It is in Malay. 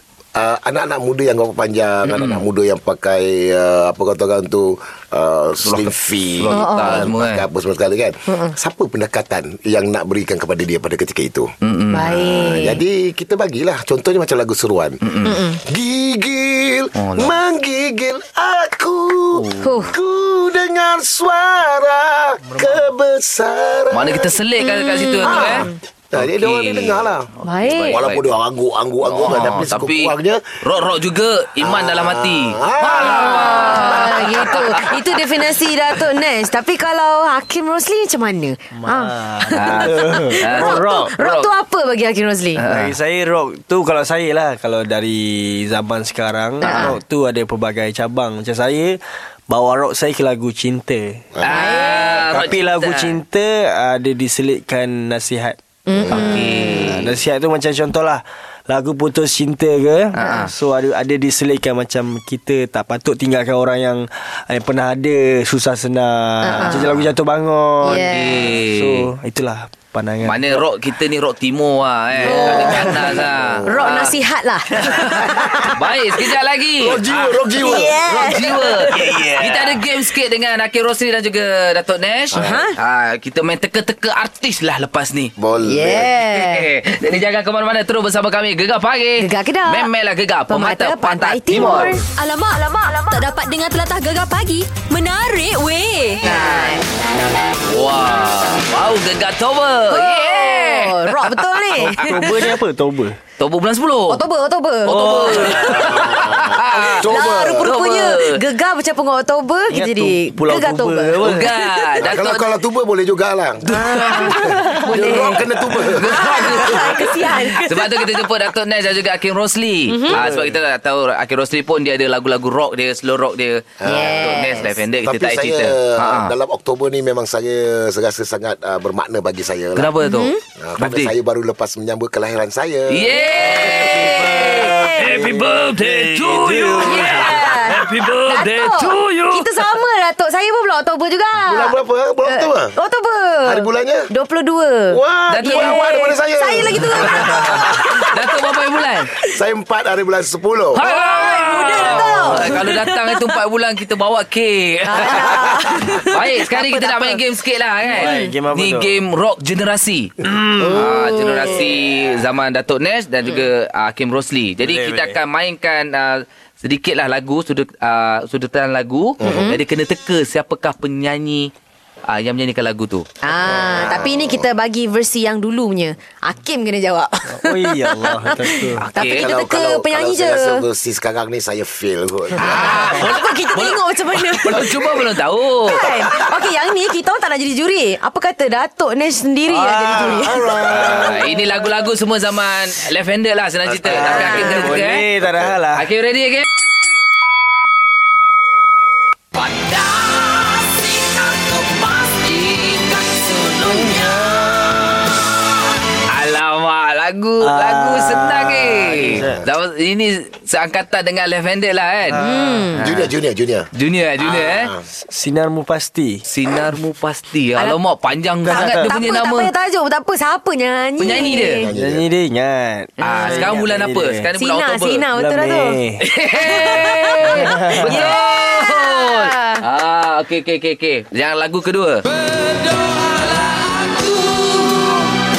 Uh, anak-anak muda yang rambut panjang Hmm. mm-hmm. anak-anak muda yang pakai uh, apa kata orang tu uh, slim fit seluar ketat kan, semua pakai kan. apa semua sekali kan siapa pendekatan yang nak berikan kepada dia pada ketika itu mm-hmm. Mm. Baik. Hmm. jadi kita bagilah contohnya macam lagu seruan mm-hmm. gigil Oh, lah. Oh. menggigil aku Huh. ku dengar suara kebesaran Mana kita selitkan dekat situ, Datuk eh? Ah, Jadi Okey. dia orang Oh, Ah, dia dengar lah Hmm. Baik. Walaupun dia angguk Angguk Angguk kan Tapi sekurang-kurangnya rock-rock juga iman dalam hati. Ah, gitu. Itu definisi Datuk Nash. Tapi kalau Hakim Rosli macam mana? Ha. Ah. Rock, rock, tu, rock rock. tu Ah. apa bagi Hakim Rosli? Ah. Bagi saya rock tu kalau saya lah kalau dari zaman sekarang Ah. rock tu ada pelbagai cabang. Macam saya bawa rock saya ke lagu cinta. Ah, rock Tapi lagu cinta ada diselitkan nasihat. Okey. Ah, Nasihat tu macam contohlah lagu putus cinta ke Ha. so ada ada diselitkan macam kita tak patut tinggalkan orang yang eh, pernah ada susah senang macam lagu jatuh Ah. bangun Yes. so itulah pandangan Mana rock kita ni rock timur lah eh. Tak ada ganas lah. Rock Ah. nasihat lah. Baik, sekejap lagi. Ah. Rock jiwa Rock jiwa Yeah. Rock jiwa yeah. Kita ada game sikit Dengan Akhil Rosli Dan juga Datuk Nash Aha. ha, Kita main teka-teka artis lah Lepas ni Boleh Yeah. Eh, Jadi jangan ke mana-mana Terus bersama kami Gegar pagi Gegar Kedah. Memelah gegar Pemata, Pantai, Timur, Timur. Alamak, alamak, alamak. Tak dapat dengar telatah gegar pagi. Menarik weh. Wah Wow Gegar Toba Yeah Oh, rock betul ni. Oh, Toba ni apa? Toba. Toba bulan 10 Oktober, Oktober. Oh, Oktober Lah, rupa-rupanya Oktober. gegar macam pengok Oktober kita Ingat jadi tu, Pulau gegar Toba. Oktober. Gegar Ah, Kalau Datuk kalau tuba boleh jugalah Dia rock kena tuba Kesian. Sebab tu kita jumpa Datuk Nash dan juga Hakim Rosli. Mm-hmm. Ah, sebab kita dah tahu Hakim Rosli pun dia ada lagu-lagu rock dia, slow rock dia. Yes. Ah, Datuk Nash Lavender kita Tapi tak payah saya cerita. Ha. ah, Dalam Oktober ni Memang saya Serasa sangat ah, Bermakna bagi saya lah. Kenapa tu? Ah, Kerana Birthday. saya baru lepas Menyambut kelahiran saya Yeah. Happy birthday to you. Yeah. Happy birthday to you. Datuk, kita sama Datuk. Saya saya pun bulan Oktober juga. Bulan berapa? Bulan Eh, Oktober? Oktober. Hari Oh, bulannya? 22. Wah, Datuk dia Yeay. awal daripada saya. Saya lagi tua. Datuk berapa bulan? Saya empat hari bulan sepuluh. Ha? Hai, muda dah kau. Ah. Kalau datang itu 4 bulan Kita bawa kek Baik sekarang Tak Ah. apa, kita nak tak main game sikit lah kan Baik, game apa Ni tu? Oh. game rock generasi hmm. ah, Generasi zaman Datuk Nash Dan juga ah, Hakim Rosli Jadi Hmm. Boleh, kita boleh. akan mainkan ah, Sedikit lah lagu Sudut, ah, Sudutan lagu Hmm. Jadi kena teka Siapakah penyanyi ah, Yang menyanyikan lagu tu Ah, tapi ni kita bagi versi yang dulu punya. Hakim kena jawab. Oh ya Allah Tentu Tapi kita teka Eh, penyanyi kalau je. Kalau saya rasa versi sekarang ni saya fail kot. Ah, Apa kita tengok macam mana? Belum cuba belum tahu Kan? Okey, yang ni kita orang tak nak jadi juri. Apa kata Datuk Nash sendiri yang jadi juri? Ah, ini lagu-lagu semua zaman left handed lah senang cerita. Tapi Hakim kena teka eh. Boleh tak ada hal Ah. lah Hakim ready Hakim? Alamak, lagu Ah, lagu senang ke. okey, Dah- Ini seangkatan dengan left handed lah kan. Ah. Junior, junior, junior. Junior eh, junior eh. Sinarmu pasti Sinarmu pasti. Alamak panjang sangat dia tak punya apa, nama. Tak payah tajuk. Tak apa, siapa nyanyi? Penyanyi dia. Nyanyi dia ingat Ah, sekarang Ingat bulan nyanyi apa? dia. Sekarang lah bulan Sina, Oktober. Sina. Betul Bulan dah tu. Mei. Hey! Betul. Ah, okey okey okey okey. Yang lagu kedua.